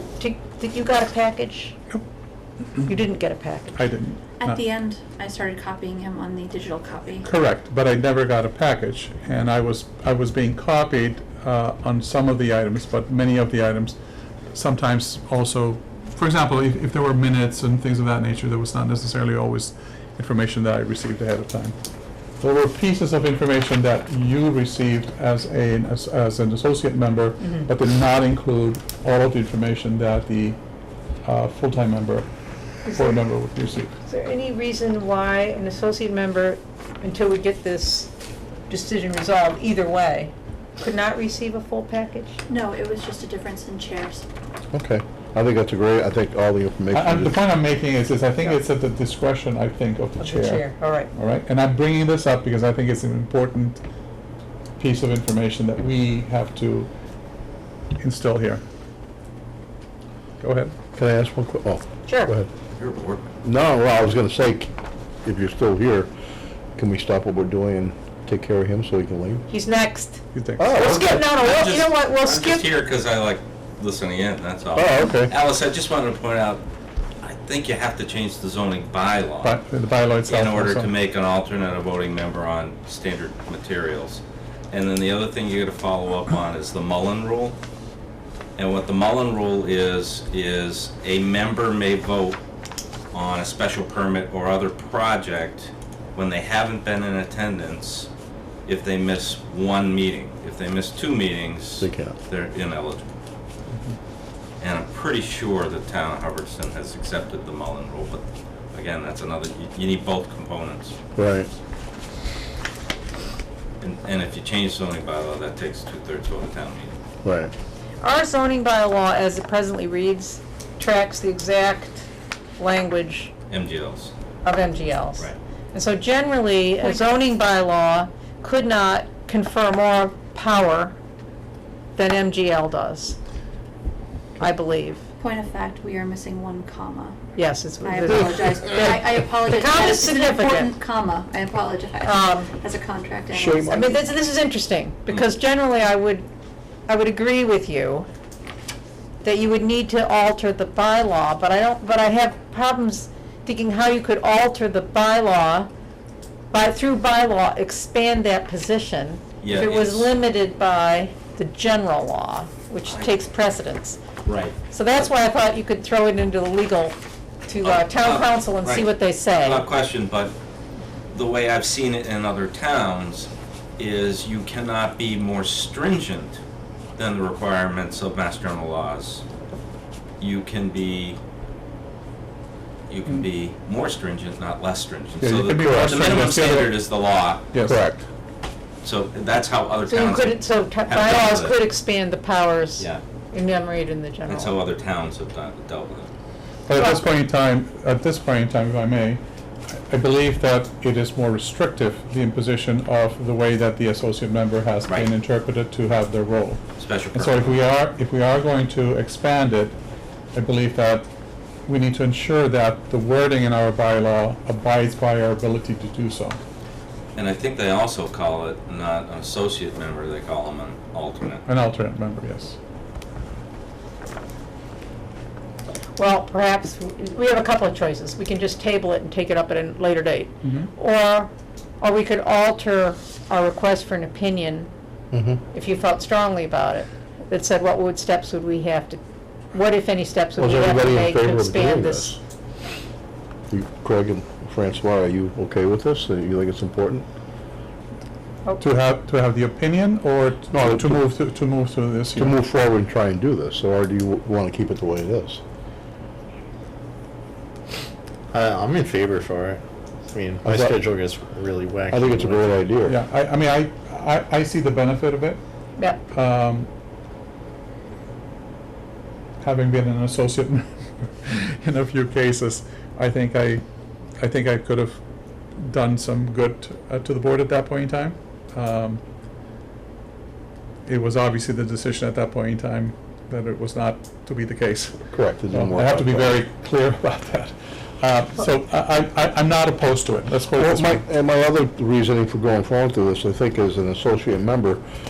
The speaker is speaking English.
Did did you got a package? Nope. You didn't get a package. I didn't. At not- the end, I started copying him on the digital copy. Correct, but I never got a package, and I was, I was being copied uh, on some of the items, but many of the items, sometimes also, for example, if if there were minutes and things of that nature, there was not necessarily always information that I received ahead of time. There were pieces of information that you received as a, as- as an associate member, Mm-hmm. Mhm. but did not include all of the information that the uh, full-time member, Is board there- member would receive. Is there any reason why an associate member, until we get this decision resolved, either way, could not receive a full package? No, it was just a difference in chairs. Okay, I think that's a great, I think all the information. I- I- The is- point I'm making is, is I think Yeah. it's at the discretion, I think, of the Of chair. the chair, all right. All right, and I'm bringing this up because I think it's an important piece of information that we have to instill here. Go ahead. Can I ask one quick, oh. Sure. Go ahead. You're bored. No, well, I was gonna say, c- if you're still here, can we stop what we're doing and take care of him so he can leave? He's next. You think? Oh. We'll skip, no, no, I'm we'll- you just- know what, we'll I'm just skip. here because I like listening in, that's all. Oh, okay. Alice, I just wanted to point out, I think you have to change the zoning bylaw But the bylaw itself. in order also. to make an alternate a voting member on standard materials. And then the other thing you gotta follow up on is the Mullen Rule. And what the Mullen Rule is, is a member may vote on a special permit or other project when they haven't been in attendance if they miss one meeting. If they miss two meetings, They can't. they're ineligible. And I'm pretty sure the town of Hubbardston has accepted the Mullen Rule, but again, that's another, you, you need both components. Right. And, and if you change zoning bylaw, that takes two-thirds vote at town meeting. Right. Our zoning bylaw, as it presently reads, tracks the exact language MGLs. of MGLs. Right. And so generally, a zoning bylaw could not confer more power than MGL does, I believe. Point of fact, we are missing one comma. Yes, it's. I apologize. I, I apologize. The comma is That an important significant. comma. I apologize. Um, As a contract Shame analyst. I mean, this, this is interesting, Hmm. because generally I would, I would agree with you that you would need to alter the bylaw, but I don't, but I have problems thinking how you could alter the bylaw by, through bylaw, expand that position. If Yeah, it was it's- limited by the general law, which takes precedence. Right. So that's why I thought you could throw it into the legal, to, uh, town council and see what they say. Not question, but the way I've seen it in other towns is you cannot be more stringent than the requirements of mass general laws. You can be, you can be more stringent, not less stringent. Yeah, So you the can be more the minimum stringent, yeah, but- standard is the law, Yes. Correct. so that's how other So you towns, could, have- so t- done bylaws that. could expand the powers yeah, enumerated in the general. that's how other towns have done, dealt with it. But at this point in time, at this point in time, if I may, I believe that it is more restrictive, the imposition of the way that the associate member has Right. been interpreted to have their role. Special And so if permit. we are, if we are going to expand it, I believe that we need to ensure that the wording in our bylaw abides by our ability to do so. And I think they also call it not an associate member, they call them an alternate. An alternate member, yes. Well, perhaps, we have a couple of choices. We can just table it and take it up at a later date. Mhm. Mm-hmm. Or, or we could alter our request for an opinion, Mm-hmm. if you felt strongly about it, that said, what would steps would we have to, what if any steps would Was we have to everybody in make to favor of doing expand this? this? You, Craig and Francois, are you okay with this? Do you think it's important? To have, to have the opinion or t- No, to to- move, to to move to this To year? move forward and try and do this, or do you want to keep it the way it is? Uh, I'm in favor for it. I mean, my I thought- schedule gets really wacky. I think it's a great idea. Yeah, I, I mean, I, I, I see the benefit of it. Yep. um, having been an associate member in a few cases, I think I, I think I could have done some good uh, to the board at that point in time. Um, it was obviously the decision at that point in time that it was not to be the case. Correct. it didn't So work I have to out be that way. very clear about that. Uh, so I, I- I, I'm not opposed to it. Let's put it Well, this my, way. and my other reasoning for going forward with this, I think, as an associate member,